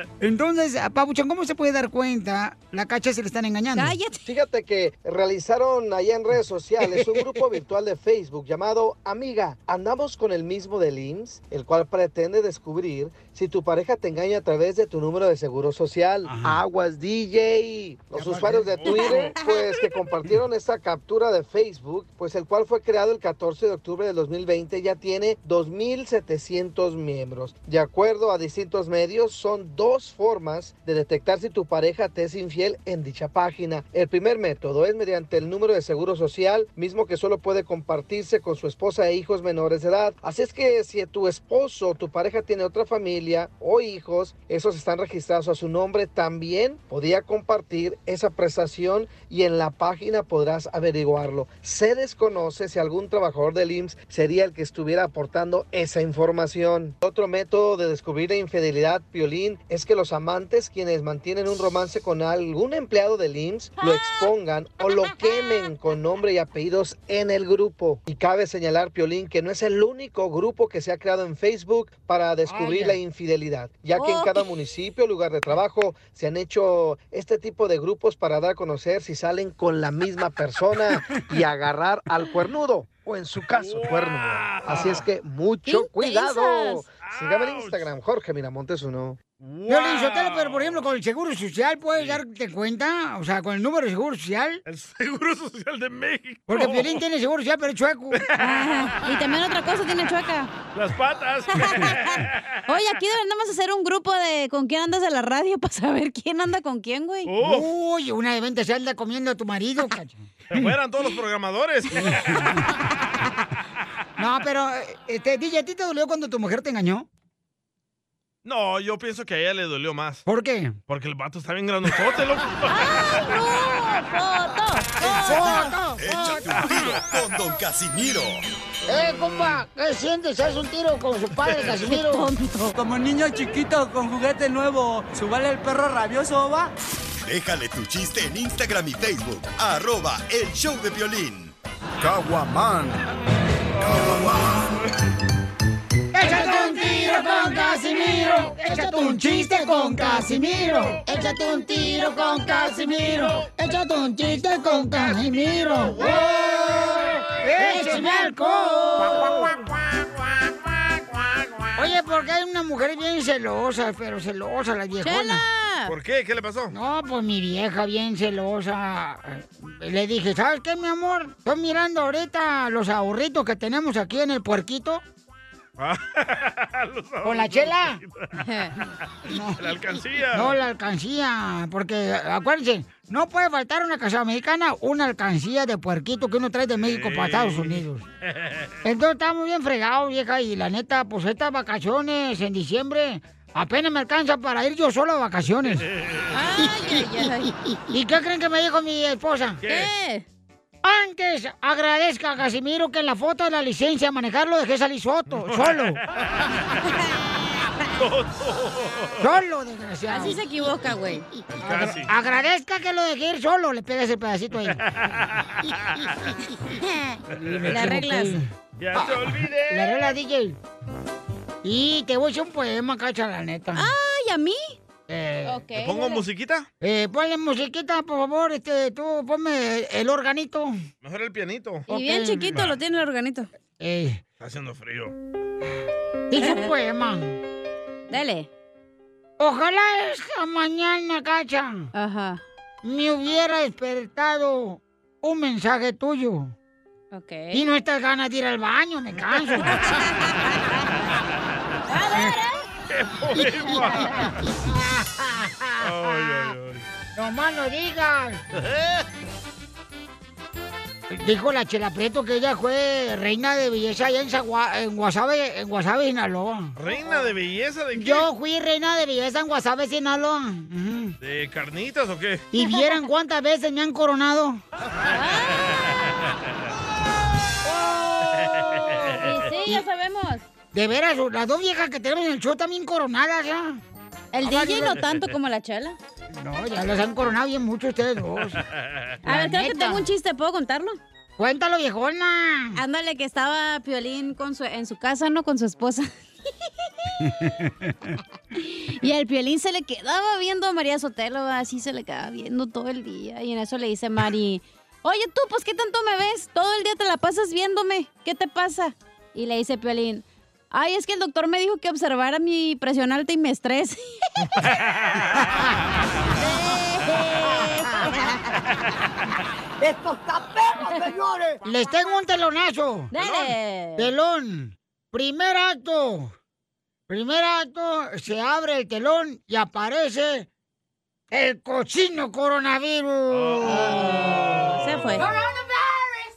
Entonces, Pabuchón, ¿cómo se puede dar cuenta? La cacha se le están engañando. Fíjate que realizaron allá en redes sociales un grupo virtual de Facebook llamado Amiga, andamos con el mismo del IMSS, el cual pretende descubrir si tu pareja te engaña a través de tu número de seguro social. Aguas DJ. Los usuarios de Twitter, pues que compartieron esta captura de Facebook, pues el cual fue creado el 14 de octubre del 2020, ya tiene 2.700 miembros. De acuerdo a distintos medios, son dos formas de detectar si tu pareja te es infiel en dicha página. El primer método es mediante el número de seguro social, mismo que solo puede compartirse con su esposa e hijos menores de edad. Así es que si tu esposo o tu pareja tiene otra familia o hijos, esos están registrados a su nombre, también podía compartir esa prestación y en la página podrás averiguarlo. Se desconoce si algún trabajador del IMSS sería el que estuviera aportando esa información. Otro método de descubrir la infidelidad, Piolín, es que los amantes quienes mantienen un romance con algún empleado del IMSS lo expongan o lo quemen con nombre y apellidos en el grupo. Y cabe señalar, Piolín, que no es el único grupo que se ha creado en Facebook para descubrir Vaya. la infidelidad, ya que en Oh. cada municipio, lugar de trabajo, se han hecho este tipo de grupos para dar a conocer si salen con la misma persona y agarrar al cuernudo. O en su caso, cuerno. Así es que mucho cuidado. Sígame en Instagram, Jorge Miramontes uno. Violín Sotelo, pero por ejemplo, con el seguro social puedes darte cuenta, o sea, con el número de seguro social. El seguro social de México. Porque Violín tiene seguro social, pero es chueco. Ah, y también otra cosa tiene chueca. Las patas. Oye, aquí deberíamos hacer un grupo de con quién andas de la radio para saber quién anda con quién, güey. Uy, una de 20 se anda comiendo a tu marido, cacho. Se fueran todos los programadores. No, pero, eh, este, DJ, ¿a ti te dolió cuando tu mujer te engañó? No, yo pienso que a ella le dolió más. ¿Por qué? Porque el vato está bien granotote, loco. ¡Foto! Échate un tiro con Don Casimiro. ¡Eh, compa! ¿Qué sientes? ¿Haz un tiro con su padre, Casimiro? Como niño chiquito con juguete nuevo, ¿subale el perro rabioso, va? Déjale tu chiste en Instagram y Facebook. Arroba el show de violín. Caguaman. Échate un tiro con Casimiro. Échate un chiste con Casimiro. Échate un tiro con Casimiro. Échate un chiste con Casimiro. ¡Wow! ¡Échame alcohol! Oye, ¿por qué hay una mujer bien celosa, pero celosa, la viejona? ¿Por qué? ¿Qué le pasó? No, pues mi vieja bien celosa. Le dije, ¿sabes qué, mi amor? Estoy mirando ahorita los ahorritos que tenemos aquí en el puerquito. ¿Con la chela? La alcancía. No, la alcancía, porque acuérdense, no puede faltar una casa mexicana, una alcancía de puerquito que uno trae de México para Estados Unidos. Entonces estábamos bien fregados, vieja, y la neta, pues estas vacaciones en diciembre apenas me alcanza para ir yo solo a vacaciones. ¿Y qué creen que me dijo mi esposa? ¿Qué? Antes agradezca a Casimiro que en la foto de la licencia a manejar lo dejé salir soto, solo. Solo, desgraciado. Así se equivoca, güey. Agra- agradezca que lo dejé ir solo, le pegas el pedacito ahí. Las reglas. Ya te olvidé. La regla, DJ. Y te voy a echar un poema, cacha, la neta. Ay, ¿a mí? Eh, Ok. ¿Le pongo musiquita? Eh, ponle musiquita, por favor, este, tú ponme el organito. Mejor el pianito. Ok. Eh, Y bien chiquito lo tiene el organito. Está haciendo frío. Dice un poema. Dale. Ojalá esta mañana, Cacha, me hubiera despertado un mensaje tuyo. Ok. Y no estas ganas de ir al baño, me canso. ¿eh? ¡Qué poema! No más no digas. Dijo la Chela Prieto que ella fue reina de belleza allá en, Sagua- en Guasave, en Guasave, Sinaloa. ¿Reina de belleza de qué? Yo fui reina de belleza en Guasave, Sinaloa. Ujú. ¿De carnitas o qué? Y vieran cuántas veces me han coronado. Oh, Sí, sí, ya sabemos. De veras, las dos viejas que tenemos en el show también coronadas ya. El DJ no tanto como la chela. No, ya las han coronado bien mucho ustedes dos. A ver, creo que tengo un chiste, ¿puedo contarlo? Cuéntalo, viejona. Ándale, que estaba Piolín con su, en su casa, ¿no? Con su esposa. Y el Piolín se le quedaba viendo a María Sotelo, así se le quedaba viendo todo el día. Y en eso le dice Mari, oye tú, pues ¿qué tanto me ves? Todo el día te la pasas viéndome, ¿qué te pasa? Y le dice Piolín, ay, es que el doctor me dijo que observara mi presión alta y mi estrés. ¡Estos taperos, señores! Les tengo un telonazo. Dale. Telón. Primer acto. Primer acto, se abre el telón y aparece el cochino coronavirus. Se fue.